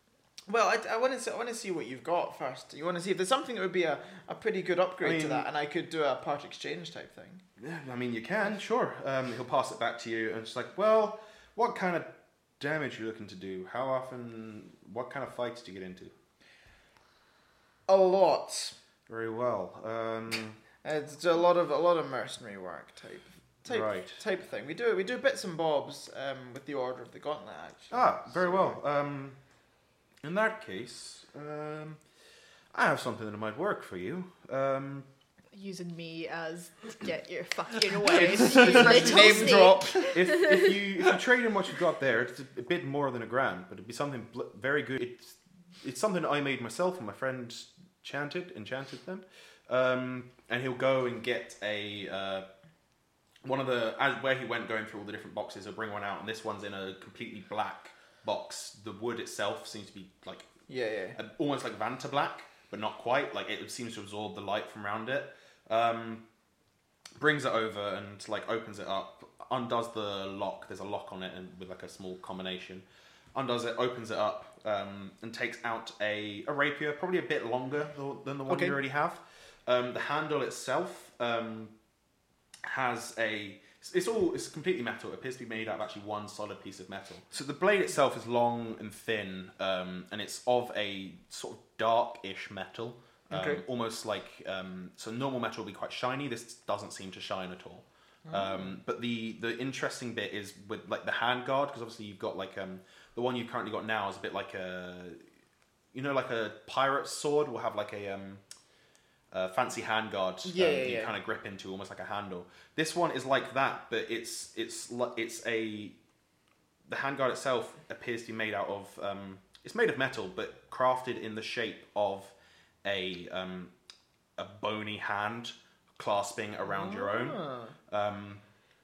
Well, I, I want to see, I want to see what you've got first. You want to see if there's something that would be a, a pretty good upgrade I to mean- that, and I could do a part exchange type thing. Yeah, I mean, you can, sure. Um, he'll pass it back to you, and it's like, well, what kind of damage you looking to do? How often? What kind of fights do you get into? A lot. Very well. Um, It's a lot of a lot of mercenary work type type Right. type thing. We do we do bits and bobs um, with the Order of the Gauntlet actually. ah, very well. Um, in that case, um, I have something that might work for you. Um, Using me as get your fucking way. Name drop. if, if you if you trade in what you've got there, it's a, a bit more than a grand, but it'd be something bl- very good. It's it's something I made myself and my friend chanted enchanted them, um, and he'll go and get a uh, one of the as where he went going through all the different boxes. He'll bring one out, and this one's in a completely black box. The wood itself seems to be like Yeah, yeah. uh, almost like Vanta black, but not quite. Like it seems to absorb the light from around it. Um, brings it over and like opens it up, undoes the lock. There's a lock on it, and with like a small combination, undoes it, opens it up, um, and takes out a, a rapier, probably a bit longer tho- than the one Okay. you already have. Um, the handle itself um, has a it's- it's all it's completely metal. It appears to be made out of actually one solid piece of metal. So the blade itself is long and thin, um, and it's of a sort of dark-ish metal, um, Okay. almost like um, so normal metal will be quite shiny. This doesn't seem to shine at all. Um, but the the interesting bit is with like the hand guard because obviously you've got like um the one you've currently got now is a bit like a you know like a pirate sword will have like a um a fancy hand guard um, Yeah, yeah, that you yeah. kind of grip into almost like a handle. This one is like that, but it's it's li- it's a the handguard itself appears to be made out of um, it's made of metal but crafted in the shape of a um, a bony hand clasping around your own Ah, um,